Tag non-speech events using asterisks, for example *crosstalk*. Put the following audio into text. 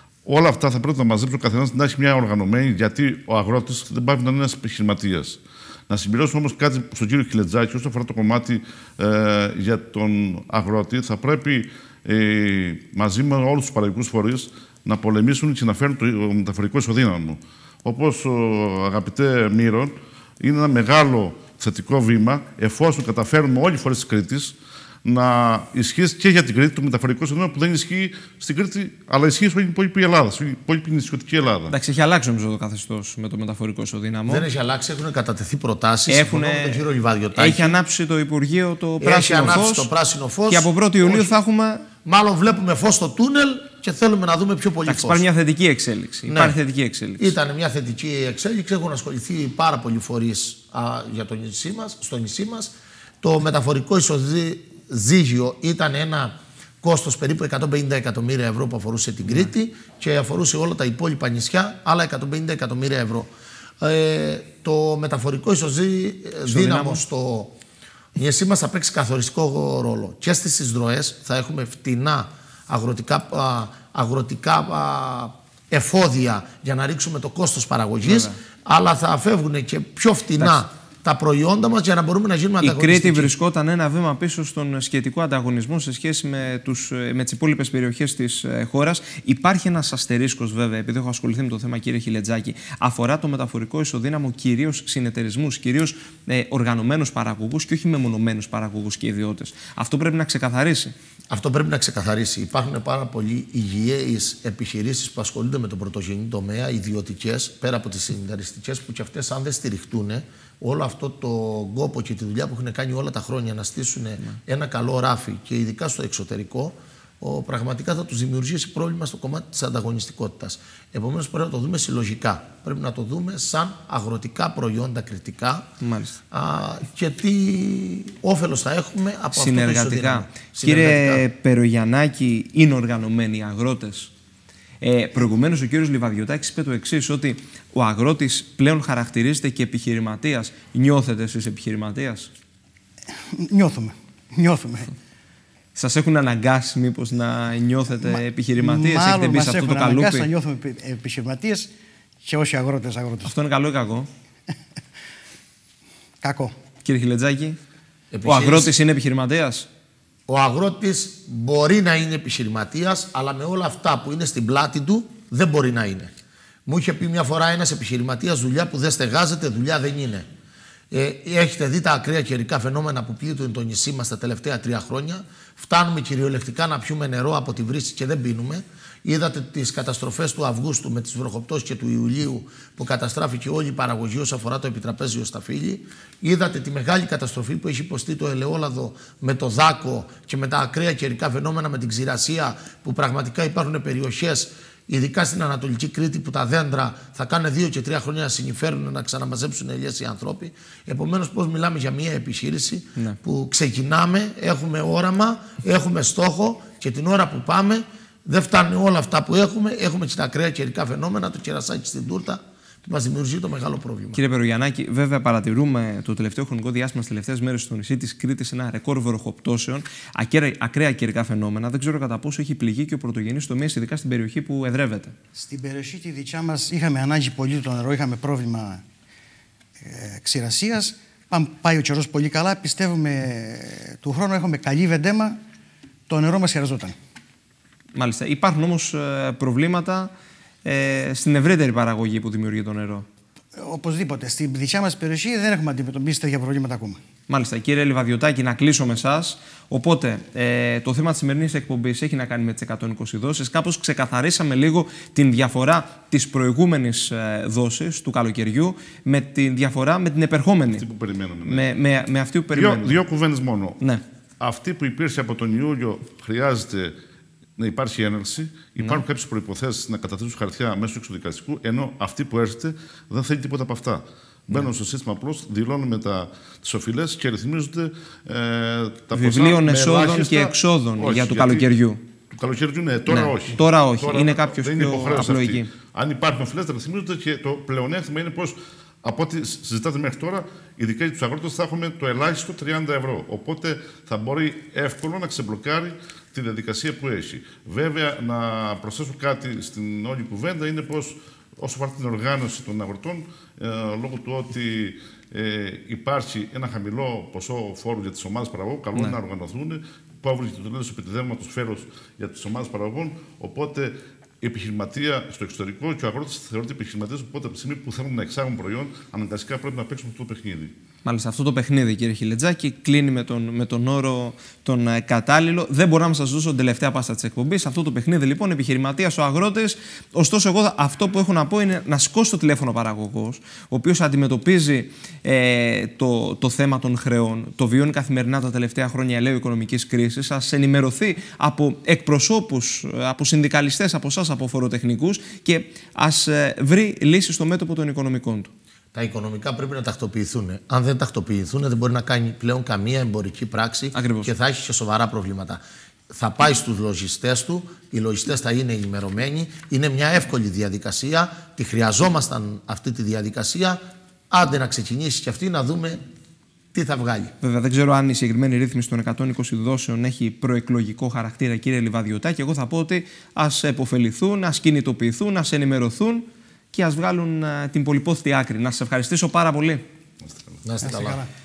Όλα αυτά θα πρέπει να μαζέψει ο καθένας να έχει μια οργανωμένη, γιατί ο αγρότης δεν πάει να είναι ένας επιχειρηματίας. Να συμπληρώσω όμως κάτι στον κύριο Κιλετζάκη, όσο αφορά το κομμάτι ε, για τον αγρότη, θα πρέπει ε, μαζί με όλους τους παραγωγικούς φορείς να πολεμήσουν και να φέρουν το μεταφορικό ισοδύναμο. Όπως αγαπητέ Μύρον, είναι ένα μεγάλο θετικό βήμα εφόσον καταφέρουμε όλοι οι φορέ της Κρήτης να ισχύει και για την Κρήτη το μεταφορικό σύστημα που δεν ισχύει στην Κρήτη, αλλά ισχύει στην υπόλοιπη Ελλάδα, στην υπόλοιπη νησιωτική Ελλάδα. Εντάξει, έχει αλλάξει νομίζω το καθεστώς με το μεταφορικό ισοδύναμο. Δεν έχει αλλάξει, έχουν κατατεθεί προτάσεις. Έχουν... Έχει ανάψει το Υπουργείο το πράσινο φω. το πράσινο φως. Και από 1η Ιουλίου θα έχουμε. Μάλλον βλέπουμε φως στο τούνελ και θέλουμε να δούμε πιο πολύ φως. Υπάρχει μια θετική εξέλιξη. Ναι. Υπάρχει θετική εξέλιξη. Ήταν μια θετική εξέλιξη. Έχουν ασχοληθεί πάρα πολλοί φορείς για το νησί μας, στο νησί μας. Το μεταφορικό εισοδή, ζύγιο ήταν ένα κόστος περίπου 150 εκατομμύρια ευρώ που αφορούσε την Κρήτη και αφορούσε όλα τα υπόλοιπα νησιά, άλλα 150 εκατομμύρια ευρώ. Ε, το μεταφορικό ισοζύ δύναμο στο νησί μας θα παίξει καθοριστικό ρόλο. Και στις εισδροές θα έχουμε φτηνά αγροτικά, αγροτικά εφόδια για να ρίξουμε το κόστος παραγωγής, αλλά θα φεύγουν και πιο φτηνά τα προϊόντα μας για να μπορούμε να γίνουμε ανταγωνιστικοί. Η Κρήτη βρισκόταν ένα βήμα πίσω στον σχετικό ανταγωνισμό σε σχέση με, τους, με τις υπόλοιπες περιοχές της ε, χώρας. Υπάρχει ένας αστερίσκος, βέβαια, επειδή έχω ασχοληθεί με το θέμα, κύριε Χιλετζάκη, αφορά το μεταφορικό ισοδύναμο κυρίως συνεταιρισμούς, κυρίως ε, οργανωμένους παραγωγούς και όχι μεμονωμένους παραγωγούς και ιδιώτες. Αυτό πρέπει να ξεκαθαρίσει. Αυτό πρέπει να ξεκαθαρίσει. Υπάρχουν πάρα πολλοί υγιείς επιχειρήσεις που ασχολούνται με τον πρωτογενή τομέα, ιδιωτικές, πέρα από τις συνεταιριστικέ, που και αυτές, αν δεν στηριχτούν, όλο αυτό το κόπο και τη δουλειά που έχουν κάνει όλα τα χρόνια να στήσουν ναι. ένα καλό ράφι και ειδικά στο εξωτερικό, ο, πραγματικά θα τους δημιουργήσει πρόβλημα στο κομμάτι της ανταγωνιστικότητας. Επομένως, πρέπει να το δούμε συλλογικά. Πρέπει να το δούμε σαν αγροτικά προϊόντα κριτικά Α, και τι όφελος θα έχουμε από Συνεργατικά. αυτό το Κύριε Περογιαννάκη, είναι οργανωμένοι οι αγρότες; Ε, Προηγουμένως, ο κύριος Λιβαδιωτάκης είπε το εξής, ότι ο αγρότης πλέον χαρακτηρίζεται και επιχειρηματίας. Νιώθετε εσείς επιχειρηματίας; Νιώθουμε. Νιώθουμε. Σας έχουν αναγκάσει μήπως να νιώθετε επιχειρηματίες, έχετε μπει σε αυτό το καλούπι; Μάλλον να νιώθουμε επιχειρηματίες και όχι αγρότες. αγρότες. Αυτό είναι καλό ή κακό; *laughs* κακό. Κύριε Χιλετζάκη, ο αγρότης είναι επιχειρηματίας; Ο αγρότης μπορεί να είναι επιχειρηματίας, αλλά με όλα αυτά που είναι στην πλάτη του δεν μπορεί να είναι. Μου είχε πει μια φορά ένας επιχειρηματίας δουλειά που δεν στεγάζεται, δουλειά δεν είναι. Ε, έχετε δει τα ακραία καιρικά φαινόμενα που πλήττουν το νησί μας τα τελευταία τρία χρόνια; Φτάνουμε κυριολεκτικά να πιούμε νερό από τη βρύση και δεν πίνουμε. Είδατε τις καταστροφές του Αυγούστου με τις βροχοπτώσεις και του Ιουλίου που καταστράφηκε όλη η παραγωγή όσον αφορά το επιτραπέζιο σταφύλι. Είδατε τη μεγάλη καταστροφή που έχει υποστεί το ελαιόλαδο με το δάκο και με τα ακραία καιρικά φαινόμενα με την ξηρασία που πραγματικά υπάρχουν περιοχές ειδικά στην Ανατολική Κρήτη που τα δέντρα θα κάνουν δύο και τρία χρόνια να συνειφέρουν να ξαναμαζέψουν ελιέ οι άνθρωποι. Επομένως, πώς μιλάμε για μια επιχείρηση ναι. που ξεκινάμε, έχουμε όραμα, έχουμε στόχο και την ώρα που πάμε δεν φτάνουν όλα αυτά που έχουμε. Έχουμε και τα ακραία καιρικά φαινόμενα, το κερασάκι στην τούρτα μας δημιουργεί το μεγάλο πρόβλημα. Κύριε Περογιαννάκη, βέβαια παρατηρούμε το τελευταίο χρονικό διάστημα στις τελευταίες μέρες στο νησί της Κρήτη ένα ρεκόρ βροχοπτώσεων, ακραία, ακραία καιρικά φαινόμενα. Δεν ξέρω κατά πόσο έχει πληγεί και ο πρωτογενής τομέας, ειδικά στην περιοχή που εδρεύεται. Στην περιοχή τη δικιά μας είχαμε ανάγκη πολύ το νερό, είχαμε πρόβλημα ε, ξηρασίας. Πάει ο καιρός πολύ καλά. Πιστεύουμε ε, του χρόνου έχουμε καλή βεντέμα. Το νερό μας χρειαζόταν. Μάλιστα. Υπάρχουν όμως ε, προβλήματα ε, στην ευρύτερη παραγωγή που δημιουργεί το νερό. Οπωσδήποτε. Στην δικιά μας περιοχή δεν έχουμε αντιμετωπίσει τέτοια προβλήματα ακόμα. Μάλιστα. Κύριε Λιβαδιωτάκη, να κλείσω με εσάς. Οπότε, ε, το θέμα της σημερινής εκπομπής έχει να κάνει με τις 120 δόσεις. Κάπως ξεκαθαρίσαμε λίγο την διαφορά της προηγούμενης ε, δόσης του καλοκαιριού με τη διαφορά με την επερχόμενη. Αυτή που περιμένουμε. Ναι. Με, με, με αυτή που περιμένουμε. Δύο, δύο κουβέντες μόνο. Ναι. Αυτή που υπήρξε από τον Ιούλιο χρειάζεται να υπάρχει έναρξη. Υπάρχουν ναι. κάποιες προποθέσει να καταθέσουν χαρτιά μέσω του εξωδικαστικού, ενώ αυτή που έρχεται δεν θέλει τίποτα από αυτά. Ναι. Μπαίνουν στο σύστημα απλώς, δηλώνουμε τις οφειλές και ρυθμίζονται ε, τα Βιβλίων εσόδων ελάχιστα... και εξόδων όχι, για του καλοκαιριού. Του καλοκαιριού, ναι, τώρα ναι. όχι. Τώρα όχι. Τώρα είναι κάποιος πιο απλοϊκή. Αν υπάρχουν οφειλές, θα ρυθμίζονται και το πλεονέκτημα είναι πως από ό,τι συζητάτε μέχρι τώρα, ειδικά για τους αγρότες, θα έχουμε το ελάχιστο 30 ευρώ. Οπότε θα μπορεί εύκολο να ξεμπλοκάρει τη διαδικασία που έχει. Βέβαια, να προσθέσω κάτι στην όλη κουβέντα είναι πως όσο αφορά την οργάνωση των αγροτών, ε, λόγω του ότι ε, υπάρχει ένα χαμηλό ποσό φόρου για τις ομάδες παραγωγών, καλό είναι ναι. να οργανωθούν. Που και το τέλος επιτεδέματο φέρου για τις ομάδες παραγωγών. Οπότε η επιχειρηματία στο εξωτερικό και ο αγρότης θεωρείται επιχειρηματίας. Οπότε από τη στιγμή που θέλουν να εξάγουν προϊόν, αναγκαστικά πρέπει να παίξουν αυτό το παιχνίδι. Μάλιστα, αυτό το παιχνίδι, κύριε Χιλετζάκη, κλείνει με τον, με τον όρο τον ε, κατάλληλο. Δεν μπορώ να σας δώσω την τελευταία πάσα της εκπομπής. Αυτό το παιχνίδι, λοιπόν, επιχειρηματίας ο αγρότης. Ωστόσο, εγώ αυτό που έχω να πω είναι να σηκώσει το τηλέφωνο παραγωγός, ο οποίος αντιμετωπίζει ε, το, το θέμα των χρεών, το βιώνει καθημερινά τα τελευταία χρόνια ελαίου οικονομικής κρίσης, α ενημερωθεί από εκπροσώπους, από συνδικαλιστές, από εσάς, από φοροτεχνικούς και ας ε, βρει λύσεις στο μέτωπο των οικονομικών του τα οικονομικά πρέπει να τακτοποιηθούν. Αν δεν τακτοποιηθούν, δεν μπορεί να κάνει πλέον καμία εμπορική πράξη Ακριβώς. και θα έχει και σοβαρά προβλήματα. Θα πάει στους λογιστές του, οι λογιστές θα είναι ενημερωμένοι. Είναι μια εύκολη διαδικασία. Τη χρειαζόμασταν αυτή τη διαδικασία. Άντε να ξεκινήσει και αυτή να δούμε τι θα βγάλει. Βέβαια, δεν ξέρω αν η συγκεκριμένη ρύθμιση των 120 δόσεων έχει προεκλογικό χαρακτήρα, κύριε Λιβαδιωτάκη. Εγώ θα πω ότι ας επωφεληθούν, ας κινητοποιηθούν, ας ενημερωθούν και ας βγάλουν την πολυπόθητη άκρη. Να σας ευχαριστήσω πάρα πολύ. Να είστε καλά.